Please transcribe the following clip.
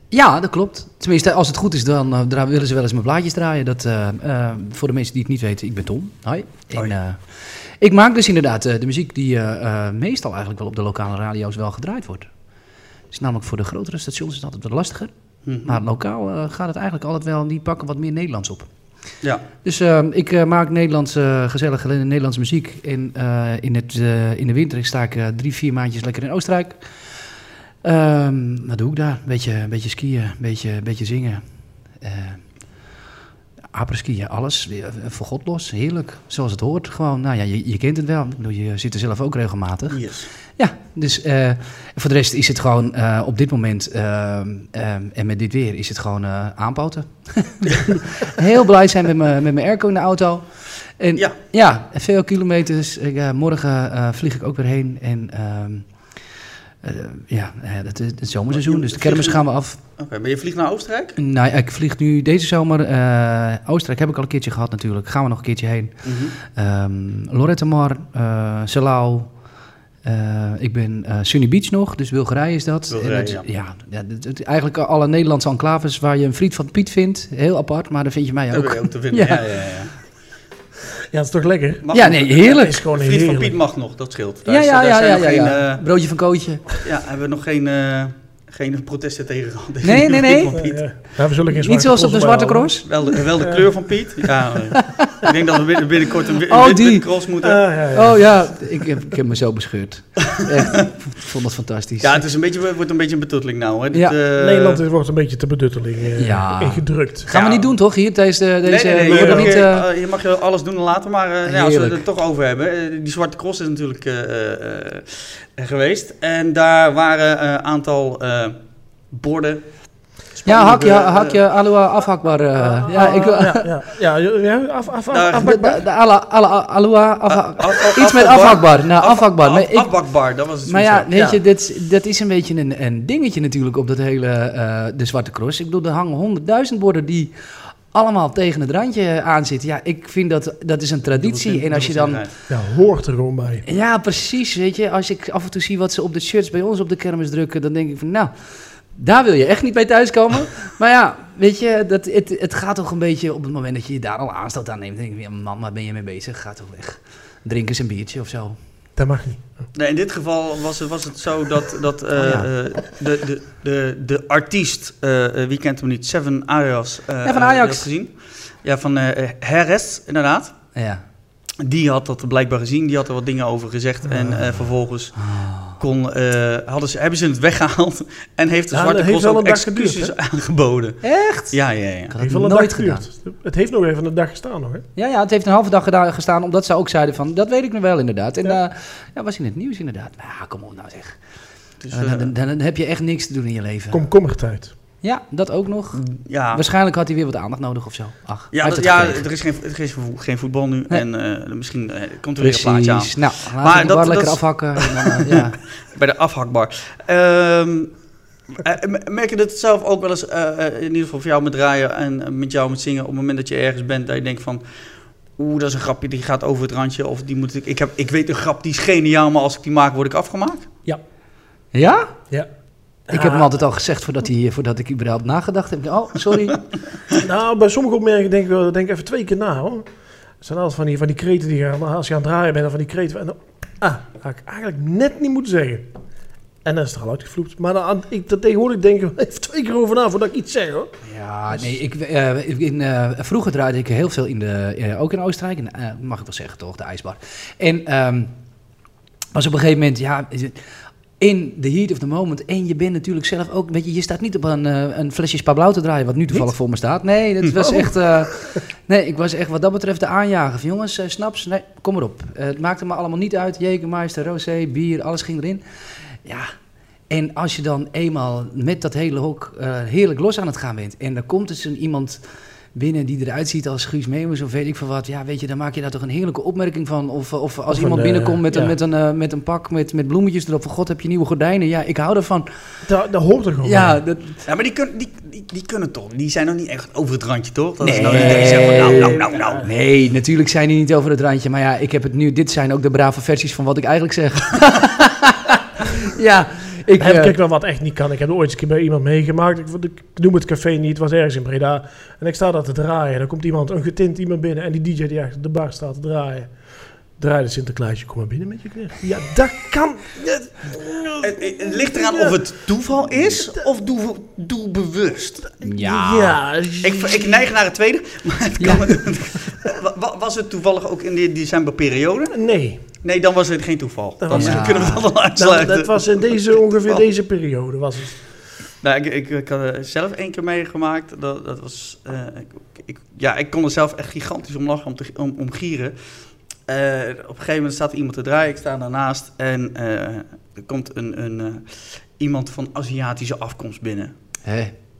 Ja, dat klopt. Tenminste, als het goed is, dan eh, dra- willen ze wel eens mijn blaadjes draaien. Dat, eh, eh, voor de mensen die het niet weten, ik ben Tom. Hoi. En, Hoi. eh, ik maak dus inderdaad eh, de muziek die eh, eh, meestal eigenlijk wel op de lokale radio's wel gedraaid wordt. Dus namelijk voor de grotere stations is het altijd wat lastiger. Mhm. Maar lokaal eh, gaat het eigenlijk altijd wel, die pakken wat meer Nederlands op. Ja. Dus eh, ik eh, maak Nederlandse, gezellige Nederlandse muziek. En eh, in, het, eh, in de winter sta ik eh, drie, vier maandjes lekker in Oostenrijk. Ehm, wat doe ik daar? Beetje, beetje skiën, beetje, beetje zingen. Eh skiën, alles. Weer, eh, Voor God los, heerlijk. Zoals het hoort. Gewoon, nou ja, je, je kent het wel. Ik bedoel, je zit er zelf ook regelmatig. Yes. Ja, dus eh, voor de rest is het gewoon eh, op dit moment ehm, ehm, en met dit weer is het gewoon eh aanpoten. Heel blij zijn met mijn, met mijn airco in de auto. En ja, Ja. veel kilometers. Ik, eh, morgen eh, vlieg ik ook weer heen en ehm, eh, ja, eh, dat is het zomerseizoen, dus de kermis gaan we af. Oké, maar je vliegt naar Oostenrijk? Nou, ja, ik vlieg nu deze zomer. eh, Oostenrijk heb ik al een keertje gehad natuurlijk. Gaan we nog een keertje heen. Ehm Lorette Mar, eh Salau. Eh, ik ben eh Sunny Beach nog, dus Bulgarije is dat. Bulgarije, En dat- ja. ja, dat- dat- eigenlijk alle Nederlandse enclaves waar je een vriend van Piet vindt. Heel apart, maar daar vind je mij Dat ook. wil je ook te vinden. Ja, Ja. ja, ja. ja. Ja, dat is toch lekker? Mag ja, nog. nee, Dat heerlijk. is gewoon Vriend van Piet heerlijk. mag nog, dat scheelt. Daar Ja, is- ja, daar ja, zijn ja, nog ja, geen, ja. eh, Broodje van Kootje. ja, hebben we nog geen, eh, geen protesten tegen gehad. tegen Nee, de nee, vriend nee. van Piet. Ja, ja. Ja, we zullen geen Niet zoals op de Zwarte bijhouden. Cross. Wel de, wel de kleur van Piet. Ja, eh, ik denk dat we binnen- binnenkort een, wi- een Oh, wit, die. witte cross moeten. Ah, ja, ja. Oh ja, ik heb, ik heb me zo bescheurd. Echt, ik vond dat fantastisch. ja, het is een beetje, het wordt een beetje een betutteling nou. Hè. Dit, Ja. eh, Nederland wordt een beetje te bedutteling eh, Ja. ingedrukt. Gaan we Ja. niet doen, toch? Hier, deze... Nee, deze nee, nee, we je, worden mag, worden je, niet, eh, eh, je mag je alles doen en laten, maar eh, nou, als we het er Heerlijk. toch over hebben. eh, die zwarte cross is natuurlijk eh, eh, eh, geweest. En daar waren een aantal eh, borden. Ja, hak je, Spannende, hak eh, je aloha afhakbaar. eh, ja, ik wil... ja, ja, ja, ja, af, af, af, Daar- af- De, de, de ala- ala- aloha eh, afhak... af- af- Iets met afhakbaar. Nou, Af- afhakbaar. Maar, af- ik, afbakbar, dat was het. maar ja, zoiets, weet je, dit, is- dat is een beetje een, een dingetje natuurlijk op dat hele... eh, de Zwarte Cross. Ik bedoel, er hangen honderdduizend borden die allemaal tegen het randje aanzitten. Ja, ik vind dat, dat is een traditie. En als je dan... ja, hoort er gewoon bij. Ja, precies. Weet je, als ik af en toe zie wat ze op de shirts bij ons op de kermis drukken, dan denk ik van, nou, daar wil je echt niet bij thuiskomen. maar ja, weet je, dat, het, het gaat toch een beetje op het moment dat je je daar al aanstoot aan neemt. Dan denk ik, ja, man, waar ben je mee bezig? Ga toch weg. Drink eens een biertje of zo. Dat mag niet. Nee, in dit geval was het, was het zo dat, dat eh, Oh ja. eh, de, de, de, de artiest, eh, eh, wie kent hem niet, Seven Arias. eh, Ja, van eh, Ajax. die had gezien. Ja, van eh Heres, inderdaad. Ja. Die had dat blijkbaar gezien, die had er wat dingen over gezegd. En Ah. eh, vervolgens kon, eh, hadden ze, hebben ze het weggehaald en heeft de Ja, Zwarte dat heeft Cross wel ook een dag geduurd, excuses aangeboden. Echt? Ja, ja, ja. Ik had heeft het wel een nooit dag gedaan. geduurd. Het heeft nog even een dag gestaan hoor. Ja, ja, het heeft een halve dag gedaan, gestaan, omdat ze ook zeiden van, dat weet ik nog wel inderdaad. En ja. ja, was in het nieuws inderdaad. Maar ja, kom op nou zeg. Nou, Dus, nou, Dan- eh, dan, dan, dan heb je echt niks te doen in je leven. Komkommertijd. Ja, dat ook nog. ja. Waarschijnlijk had hij weer wat aandacht nodig of zo. Ach, hij Ja, heeft dat- het ja gekregen. er is, geen, er is vo- geen voetbal nu Nee. en eh, misschien eh, komt er weer een plaatje aan. Precies. Nou, laten Maar we de dat- bar dat lekker is- afhakken. En dan, eh, ja. Bij de afhakbar. Ehm, eh, m- merk je dat zelf ook wel eens, eh, eh, in ieder geval voor jou met draaien en eh, met jou met zingen, op het moment dat je ergens bent, dat je denkt van, oeh, dat is een grapje, die gaat over het randje, of die moet ik, ik, heb, ik weet een grap, die is geniaal, maar als ik die maak, word ik afgemaakt? ja? Ja. Ik heb hem altijd al gezegd voordat, hij, voordat ik überhaupt nagedacht heb. Oh, sorry. Nou, bij sommige opmerkingen denk ik wel, denk ik even twee keer na hoor. Er zijn altijd van die, van die kreten die gaan, als je aan het draaien bent, dan van die kreten. En dan, ah, dat had ik eigenlijk net niet moeten zeggen. En dan is het er al uitgevloept. Maar dan, ik, dat tegenwoordig denk ik wel even twee keer over na voordat ik iets zeg hoor. Ja, nee, ik, eh, ik- in, eh, vroeger draaide ik heel veel in de, eh, ook in Oostenrijk, in, eh, mag ik wel zeggen toch, de ijsbar. En ehm, was op een gegeven moment, ja, is het- in the heat of the moment. En je bent natuurlijk zelf ook, weet je, je staat niet op een, eh, een flesje spa blauw te draaien, wat nu toevallig voor me staat. Nee, dat was echt, eh, nee, ik was echt wat dat betreft de aanjager. Van, jongens, eh, snaps, nee, kom maar op. Eh, het maakte me allemaal niet uit, jekermeister, rosé, bier, alles ging erin. Ja, en als je dan eenmaal met dat hele hok eh, heerlijk los aan het gaan bent. En dan komt dus een iemand binnen die eruit ziet als Guus Meeuwis of weet ik veel wat. Ja, weet je, dan maak je daar toch een heerlijke opmerking van. Of, eh, of als een, iemand eh, binnenkomt met, ja. een, met, een, eh, met een pak met, met bloemetjes erop. Van god, heb je nieuwe gordijnen? Ja, ik hou ervan. Dat, dat hoort er gewoon Ja, bij. dat, Ja, maar die, kun, die, die, die kunnen toch, die zijn nog niet echt over het randje, toch? Dat is nee. nou niet dat je zegt van, nou, nou, nou, nou. Oh, Nee, natuurlijk zijn die niet over het randje. Maar ja, ik heb het nu. Dit zijn ook de brave versies van wat ik eigenlijk zeg. ja, ik... Ik heb eh, kijk wel wat echt niet kan. Ik heb ooit eens een keer bij iemand meegemaakt. Ik, vond- ik noem het café niet, het was ergens in Breda. En ik sta daar te draaien. En dan komt iemand, een getint iemand binnen. En die DJ die achter de bar staat te draaien. Draai de Sinterklaasje, kom maar binnen met je knecht. Ja, dat kan. Het, het ligt eraan of het toeval is of doe- doelbewust. ja. Ik, ik neig naar het tweede, maar het Ja. kan Wa- wa- Was het toevallig ook in die decemberperiode? Nee, Nou, Nee, dan was het geen toeval. Dan Dat was- eh, kunnen we dat wel nou, uitsluiten. dat was in deze, ongeveer deze periode was het. Nou, ik, ik, ik had er zelf één keer meegemaakt. Dat, dat was, eh, ik, ik- ja, ik kon er zelf echt gigantisch om lachen, om, te, om, om gieren. Eh, op een gegeven moment staat er iemand te draaien. Ik sta daarnaast en eh, er komt een, een, eh, iemand van Aziatische afkomst binnen. Hé.